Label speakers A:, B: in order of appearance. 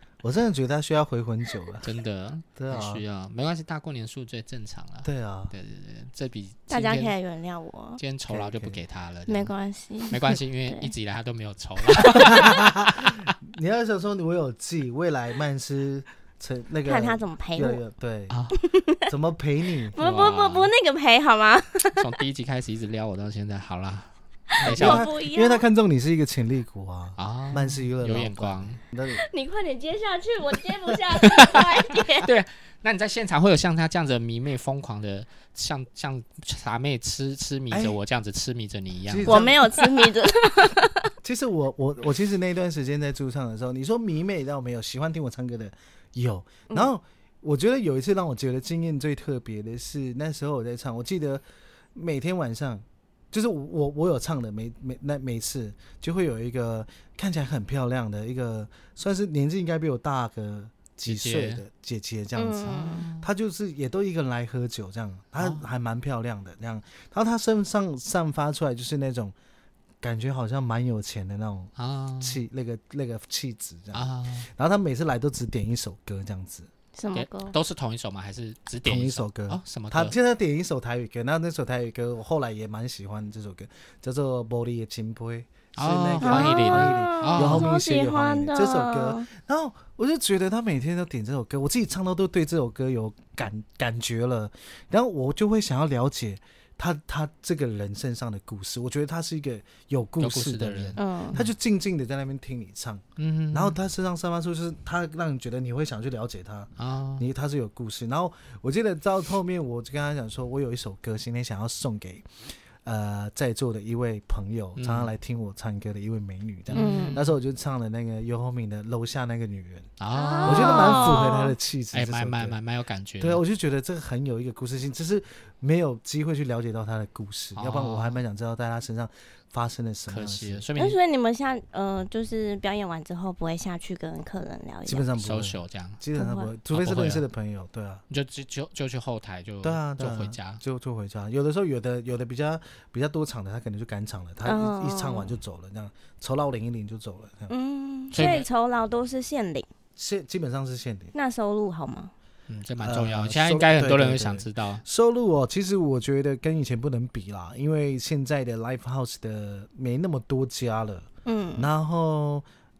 A: 我真的觉得他需要回魂酒了。
B: 真的
A: 对啊
B: 很需要，没关系，大过年宿醉正常啊。
A: 对啊，
B: 对对对，这笔
C: 大家可
B: 今天
C: 以原谅我，
B: 今天酬劳就不
A: 可以可
B: 给他了，
C: 没关系。
B: 没关系，因为
C: 对
B: 一直以来他都没有 酬劳。
A: 你要想说我有记未来曼斯成那个，
C: 看他怎么陪
A: 有
C: 我。
A: 有对
B: 啊，
A: 怎么陪你？
C: 不不不不，
B: 哇
C: 那个陪好吗？
B: 从第一集开始一直撩我到现在，好 啦，等一
A: 因为
B: 下
C: 我
A: 他
C: 不一样
A: 啊因为他看中你是一个潜力股啊，
B: 啊，
A: 曼斯娱乐
B: 有
A: 老
B: 眼
A: 板
B: 光。
A: 那你
C: 你快点接下去，我接不下去，快 点。
B: 那你在现场会有像他这样子迷妹疯狂的，像像傻妹痴痴迷
A: 哎
B: 着我这样子痴迷着你一样
A: 其？实
C: 我没有痴迷着，
A: 其实我我我其实那段时间在驻唱的时候，你说迷妹倒没有，喜欢听我唱歌的有。
C: 嗯
A: 然后我觉得有一次让我觉得经验最特别的是，那时候我在唱，我记得每天晚上就是我我我有唱的每每那每次就会有一个看起来很漂亮的一个，算是年纪应该比我大个几
B: 姐姐
A: 岁的姐姐这样子。
C: 嗯，
A: 她就是也都一个人来喝酒这样，她
B: 哦
A: 还蛮漂亮的这样，然后她身上散发出来就是那种感觉好像蛮有钱的那种
B: 啊
A: 气，那个那个气质这样。
B: 啊，
A: 然后她每次来都只点一首歌这样子，
C: 什么
B: 给
C: 歌？
B: 都是同一首吗？还是只点
A: 同一
B: 首
A: 首歌。
B: 哦，什么
A: 她
B: 歌？
A: 现在点一首台语歌，那那首台语歌我后来也蛮喜欢这首歌，叫做《玻璃的金杯》，是那
B: 哦
A: 个
B: 黄以玲
A: 啊黄以玲
C: 哦
B: 有后
A: 面
C: 超
A: 是有
C: 喜
A: 黄
C: 欢
A: 龄
C: 的
A: 这首歌，然后我就觉得他每天都点这首歌，我自己唱到都对这首歌有感感觉了，然后我就会想要了解他他这个人身上的故事。我觉得他是一个有故
B: 有故
A: 事
B: 事的
A: 的
B: 人
A: 人，
C: 嗯，
A: 他就静静的在那边听你唱，
B: 嗯
A: 然后他身上散发出就是他让你觉得你会想去了解他，
B: 啊，
A: 你他是有故事。然后我记得到后面我就跟他讲说，我有一首歌今天想要送给。呃，在座的一位朋友，常常来听我唱歌的一位美女，这样。
C: 嗯
A: 那时候我就唱了那个尤鸿敏的《楼下那个女人》，
B: 啊，
A: 我觉得蛮符合她的气质。
B: 哎，
A: 这首
B: 蛮蛮
A: 歌
B: 蛮蛮有感觉的。
A: 对啊，我就觉得这个很有一个故事性，只是没有机会去了解到她的故事，
B: 哦
A: 要不然我还蛮想知道在她身上发生了什么
B: 可
A: 样的事。
B: 惜了，说明
C: 那所以你们下呃，就是表演完之后不会下去跟客人聊一
A: 基本
C: 聊？
A: 上不
B: 收
A: 会，
B: 手哦这样，
A: 基本上不
C: 不
A: 会，除非是
B: 不会啊
A: 认识的朋友。对啊，
B: 你就就就就去后台就
A: 对啊，对
B: 就
A: 啊
B: 回家。
A: 就就回家。有的时候有的有的比较比较多场的，他可能就赶场了，他
C: 哦
A: 一一唱完就走了，这样酬劳领一领就走了，这样
C: 嗯，
B: 所
C: 所
B: 以
C: 以酬劳都是现领，
A: 现基本上是现领。
C: 那收入好吗？
B: 嗯，这蛮重要。
A: 呃
B: 现在
A: 收
B: 应该很多人
A: 对对
B: 会
A: 对
B: 想知道，
A: 收入哦，其实我觉得跟以前不能比啦，因为现在的 live house 的没那么多家了。
C: 嗯，
A: 然后